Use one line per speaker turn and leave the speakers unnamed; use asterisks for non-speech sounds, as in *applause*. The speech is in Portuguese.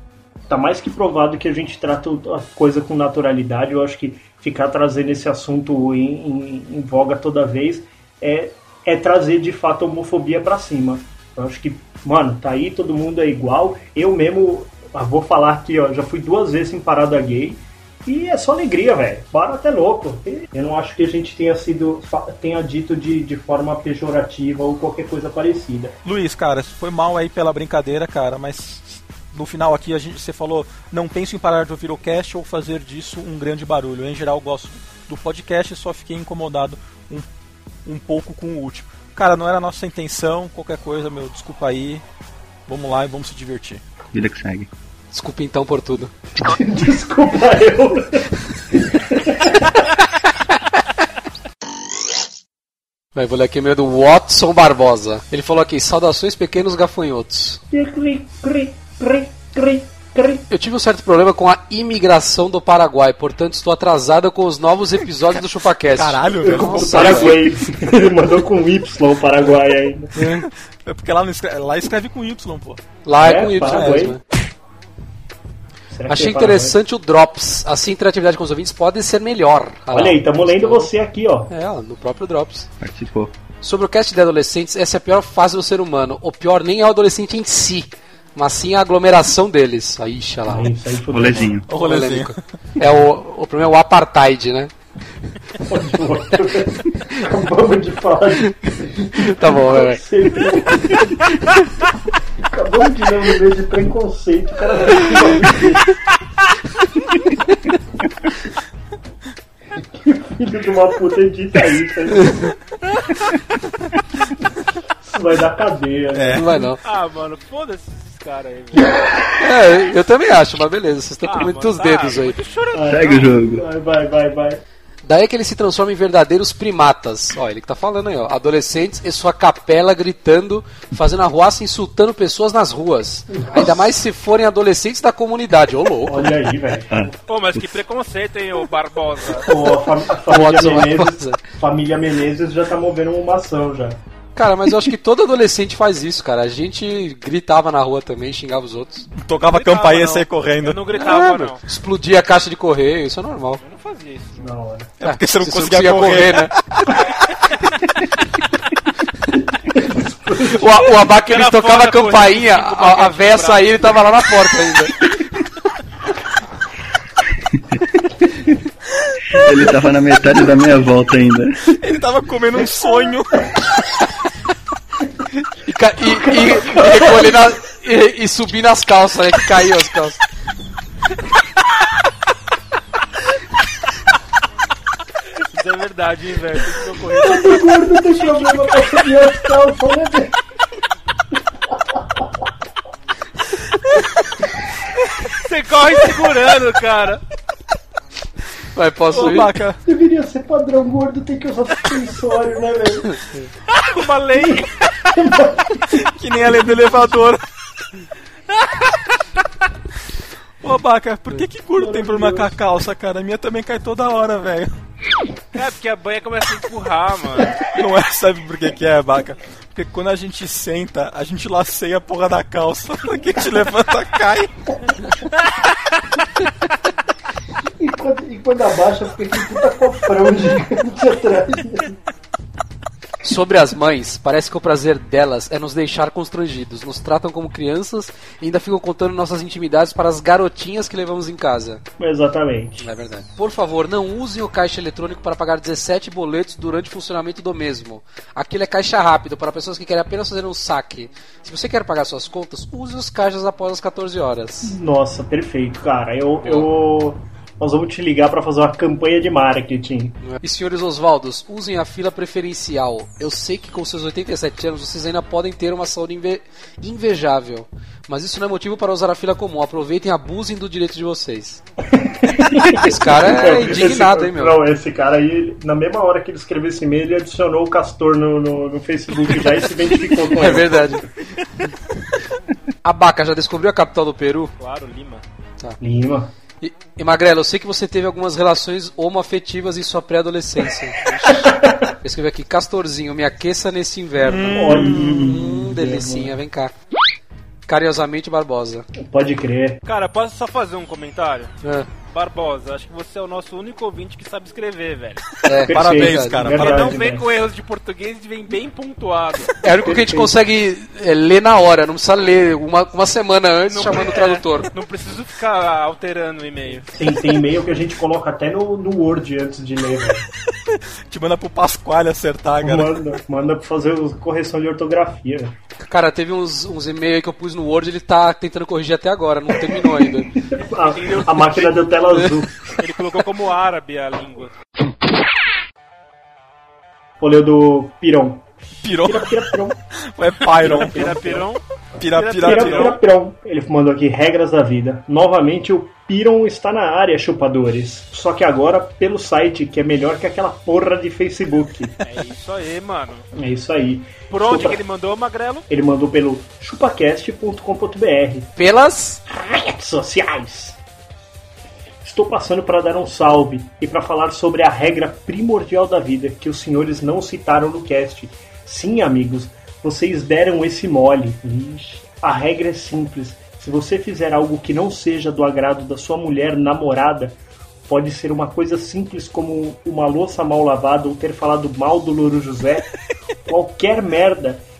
tá mais que provado que a gente trata o- a coisa com naturalidade. Eu acho que ficar trazendo esse assunto em, em- em voga toda vez é, é trazer de fato a homofobia pra cima. Eu acho que, mano, tá aí, todo mundo é igual. Eu mesmo, ah, vou falar aqui, ó, já fui duas vezes em parada gay. E é só alegria, velho. Para até louco. Eu não acho que a gente tenha sido fa- tenha dito de, de forma pejorativa ou qualquer coisa parecida. *laughs*
Luiz, cara, foi mal aí pela brincadeira, cara, mas no final aqui a gente, você falou, não penso em parar de ouvir o cast ou fazer disso um grande barulho. Eu, em geral, gosto do podcast, só fiquei incomodado um, um pouco com o último. Cara, não era a nossa intenção, qualquer coisa, meu, desculpa aí. Vamos lá e vamos se divertir.
Vida que segue.
Desculpa então por tudo.
Desculpa eu.
Vai, vou ler aqui o meu do Watson Barbosa. Ele falou aqui, saudações pequenos gafanhotos.
Cri, cri, cri, cri, cri.
Eu tive um certo problema com a imigração do Paraguai, portanto estou atrasada com os novos episódios do ChupaCast.
Caralho,
Eu
velho.
como
nossa,
Paraguai. *laughs* Ele mandou com Y o Paraguai ainda.
É porque lá, não escreve, lá escreve com Y, pô.
Lá é,
É,
com Y
Paraguai.
mesmo. né?
Será que
Achei
é Paraguai?
interessante o Drops. Assim, a interatividade com os ouvintes pode ser melhor. Ah lá.
Olha aí, estamos lendo você aqui, ó.
É, ó, no próprio Drops.
Participou.
Sobre o cast de adolescentes, essa é a pior fase do ser humano. O pior nem é o adolescente em si, mas sim a aglomeração deles. Aí, xa lá.
Ah, isso aí foi *laughs*
Rolezinho.
Ô,
assim.
rolezinho.
Polêmico. É o, o problema é o apartheid, né? *laughs*
Acabamos de falar de
Tá bom, né?
preconceito. Acabamos de ler um livro de preconceito. O cara tá Que *laughs* filho de uma puta edita isso. aí. Isso vai dar cadeia. né?
Não vai não.
Ah, mano, foda-se esses caras aí, velho.
É, eu também acho, mas beleza, vocês estão
Ah,
com
mano,
muitos
tá,
dedos aí.
muito chorando.
Segue o jogo.
Vai, vai, vai, vai.
Daí é que eles se transformam em verdadeiros primatas. Ó, ele que tá falando aí, ó. Adolescentes e sua capela gritando, fazendo arruaça, insultando pessoas nas ruas. Ainda mais se forem adolescentes da comunidade. Ô, louco.
Olha aí, velho.
Pô, mas que preconceito, hein, ô Barbosa.
*laughs* Pô, a, fam- a família,
Watson,
Menezes,
Watson.
família Menezes já tá movendo uma ação já.
Cara, mas eu acho que todo adolescente faz isso, cara. A gente gritava na rua também, xingava os outros.
Tocava
Gritava,
campainha e
não.
saía correndo.
Eu não gritava,
meu,
não.
Explodia a caixa de correio, isso é normal.
Eu não fazia isso.
Na hora.
É porque você não
Se
conseguia correr, *laughs*
né? o, a- o abaca ele
Era
tocava
foda,
a campainha,
pô,
a, a véia saía ele tava lá na porta ainda.
Ele tava na metade da minha volta ainda.
*laughs* Ele tava comendo um sonho.
E, ca- e, e, e recolhendo a- e, e subindo as calças, né? Que caiu as calças.
Isso é verdade, hein, velho? Tem que socorrer.
O gordo tem problema pra subir o calcão.
Você corre segurando, cara.
Vai, posso
Ô,
ir?
Baca,
Deveria ser padrão gordo, tem que usar suspensório, né, velho?
Uma lei.
*laughs* que nem a lei do elevador. Ô, Baca, por que que curto tem problema com a calça, cara? A minha também cai toda hora, velho.
É, porque a banha começa a empurrar, mano.
Não é, sabe por que que é, Baca? Porque quando a gente senta, a gente laceia a porra da calça. *laughs* Quem a gente levanta, cai.
E quando, e quando abaixa, fica aquele puta cofrão gigante atrás.
Sobre as mães, parece que o prazer delas é nos deixar constrangidos. Nos tratam como crianças e ainda ficam contando nossas intimidades para as garotinhas que levamos em casa.
Exatamente.
É verdade. Por favor, não usem o caixa eletrônico para pagar 17 boletos durante o funcionamento do mesmo. Aquilo é caixa rápido para pessoas que querem apenas fazer um saque. Se você quer pagar suas contas, use os caixas após as 14 horas.
Nossa, perfeito, cara. Eu. eu... Nós vamos te ligar pra fazer uma campanha de marketing.
é? E senhores Osvaldos, usem a fila preferencial. Eu sei que com seus 87 anos vocês ainda podem ter uma saúde inve- invejável, mas isso não é motivo para usar a fila comum. Aproveitem e abusem do direito de *laughs* vocês. Esse cara é
Esse-
indignado, hein, meu?
Não, esse cara aí, ele- na mesma hora que ele escreveu esse e-mail, ele adicionou o Castor no, no, no Facebook já e se identificou com
É
ele.
verdade. Abaca, já descobriu a capital do Peru?
Claro, Lima.
Lima.
E, e Magrela, eu sei que você teve algumas relações homoafetivas em sua pré-adolescência. *laughs* eu escrevi aqui, Castorzinho, me aqueça nesse inverno.
Olha,
Hum, delicinha, vem cá. Carinhosamente Barbosa.
pode crer.
Cara, posso só fazer um comentário?
Ah,
Barbosa, acho que você é o nosso único ouvinte que sabe escrever, velho.
é,
Perfeito,
Parabéns, cara,
verdade,
Ele não
né?
vem com erros de português e vem bem pontuado.
é o único que a gente consegue é, ler na hora, não precisa ler uma, uma semana antes chamando o
É.
tradutor.
Não preciso ficar alterando o e-mail.
Tem, tem e-mail que a gente coloca até no, no Word antes de ler. velho.
Te manda pro Pasquale acertar, cara.
Manda, manda pra fazer os- correção de ortografia. velho.
Cara, teve uns, uns e-mails aí que eu pus no Word, ele tá tentando corrigir até agora, não terminou ainda.
A, a máquina deu tela azul.
Ele colocou como árabe a língua.
Vou ler o do Pirão.
Pirou.
Pira, pira, pirão.
É
Então,
Pyron.
Pira pirão.
Pira, pira,
Pira,
Pira,
pirão.
pira, pirão. Ele mandou aqui regras da vida. Novamente, o Pirão está na área, chupadores. Só que agora pelo site, que é melhor que aquela porra de Facebook.
É isso aí, mano.
É isso aí.
Por onde
Chupa-
que ele mandou, Magrelo?
Ele mandou pelo chupacast.com.br.
Pelas.
redes sociais. Estou passando para dar um salve e para falar sobre a regra primordial da vida que os senhores não citaram no cast. Sim, amigos, vocês deram esse mole. Ixi. A regra é simples. Se você fizer algo que não seja do agrado da sua mulher namorada, pode ser uma coisa simples como uma louça mal lavada ou ter falado mal do Louro José, qualquer merda